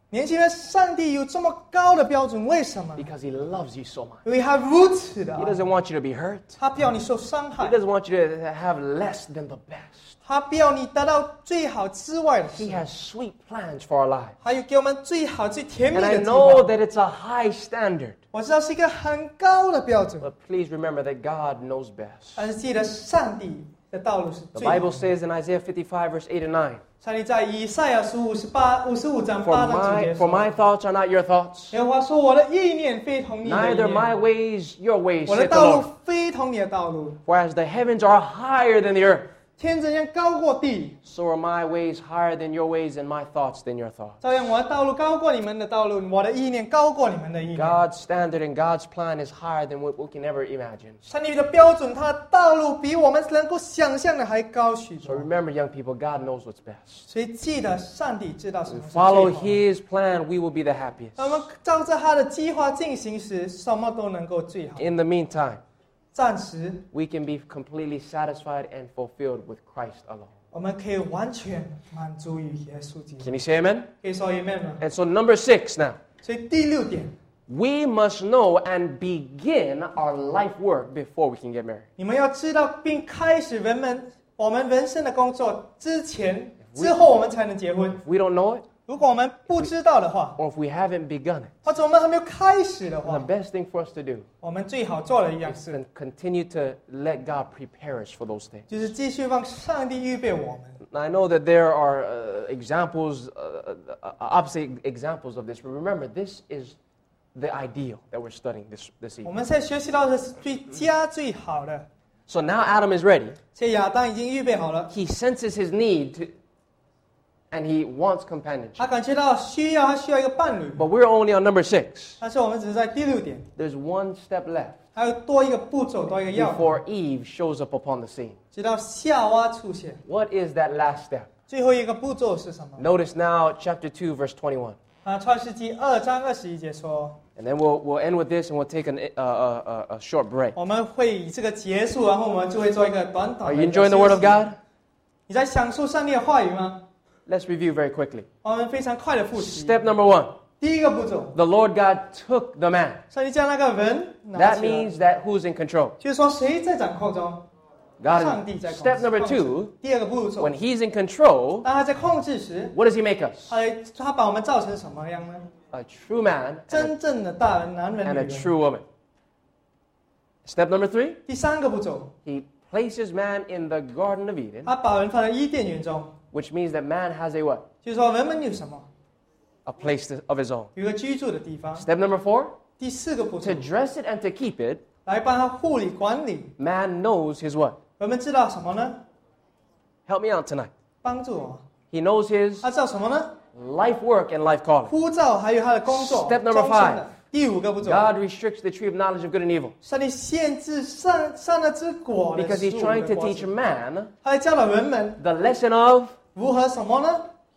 年轻人，上帝有这么高的标准，为什么？ Because He loves you so much. 因为他如此的 He 爱， doesn't want you to be hurt. 他不要你受伤 He 害， doesn't want you to have less than the best. 他不要你得到最好之外的 He 事， has sweet plans for our lives. 还有给我们最好、最甜蜜 And I 的计 know 划。 that it's a high standard, 我知道是一个很高的标准， but please remember that God knows best. 但是记得上帝的道路是 The 最好 Bible says in Isaiah 55, verse 8 and 9上帝在以赛亚书五十八、五十五章 For 八章九 my, 节 for 说 my thoughts are not your：“ thoughts, 耶和华说，我的意念非同你的意 neither my 念， ways your ways, 我的 saith the 道 Lord. 路非同你的道路。 For as the heavens are higher than the earth, 天怎样高过地， so are my ways higher than your ways, and my thoughts than your thoughts. 照样我的道路高过你们的道路，我的意念高过你们的意念。” God's standard and God's plan is higher than what we can ever imagine. 上帝的标准，他的道路比我们能够想象的还高许 So 多。 remember, young people, God knows what's best. 所以记得，上帝知道 If 什么 we 是最好 follow 的。 His plan, we will be the happiest. 当我们照着他的计划进行时，什么都能够最好。 In the meantime, 暂时， we can be completely satisfied and fulfilled with Christ alone. 我们可以完全满足于耶稣基督。 Can you say amen? 可以说 Amen 吗？ And so, number six now. 所以第六点， We must know and begin our life work before we can get married. 你们要知道并开始人们我们人生的工作之前、之后，我们才能结婚。 If we don't know it, 如果我们不知道的话， or if we haven't begun it, 或者我们还没有开始的 then the 话， best thing for us to do 我们最好做的一样 is 事 to continue to let God prepare us for those things. 就是继续让上帝预备我们。 Now, I know that there are uh, examples, uh, uh, opposite examples of this, but remember, this is the ideal that we're studying this, this 我 evening. 们现在学习到的是最佳最好的。 So now Adam is ready. 所以亚当已经预备好了， He senses his need to, and he wants companionship. 他感觉到需要，他需要一个伴侣。 But we're only on number six. 但是我们只是在第六点， There's one step left 还有多一个步骤，多一个要点， before Eve shows up upon the scene. 直到夏娃出现。 What is that last step? 最后一个步骤是什么？ Notice now, chapter 2, verse 21. 啊，《创世纪》二章二十一节说， And then we'll, we'll end with this and we'll take an, uh, uh, uh, a short break. 我们会以这个结束，然后我们就会做一个短 Are 短 you 的一个休 enjoying 息。 the Word of God? 你在享受上帝的话语吗？ Let's review very quickly. 我们非常快的复习。 Step number one 第一个步骤， the Lord God took the man. 上帝将那个人拿 That 起来， means that who's in control? 就是说谁在掌控中，上 God. 帝 is- 在控制。 Step number 控制 two 第二个步骤 when，he's in control, 当他在控制时， what does he make us? 他他把我们造成什么样呢？ A true man and 真正的大人、a, 男人、 and 女 a 人。 true woman. Step number three 第三个步骤， he places man in the Garden of Eden, 他把人放在伊甸园中， which means that man has a what? 就是说人们有什么， A place to- of his own. 有一个居住的地方。 Step number four 第四个步骤 to，dress it and to keep it, 来帮他护理管理。 man knows his what? 人们知道什么呢？ Help me out tonight. 帮助我， He knows his 他知道什么呢？ life work and life calling. 呼召还有他的工作。 Step number 终身的第五个步骤， God restricts the tree of knowledge of good and evil 上帝限制善善恶之果的 because he's 15 trying to 个果子 teach man 他来教导人们 the lesson of 如何什么呢？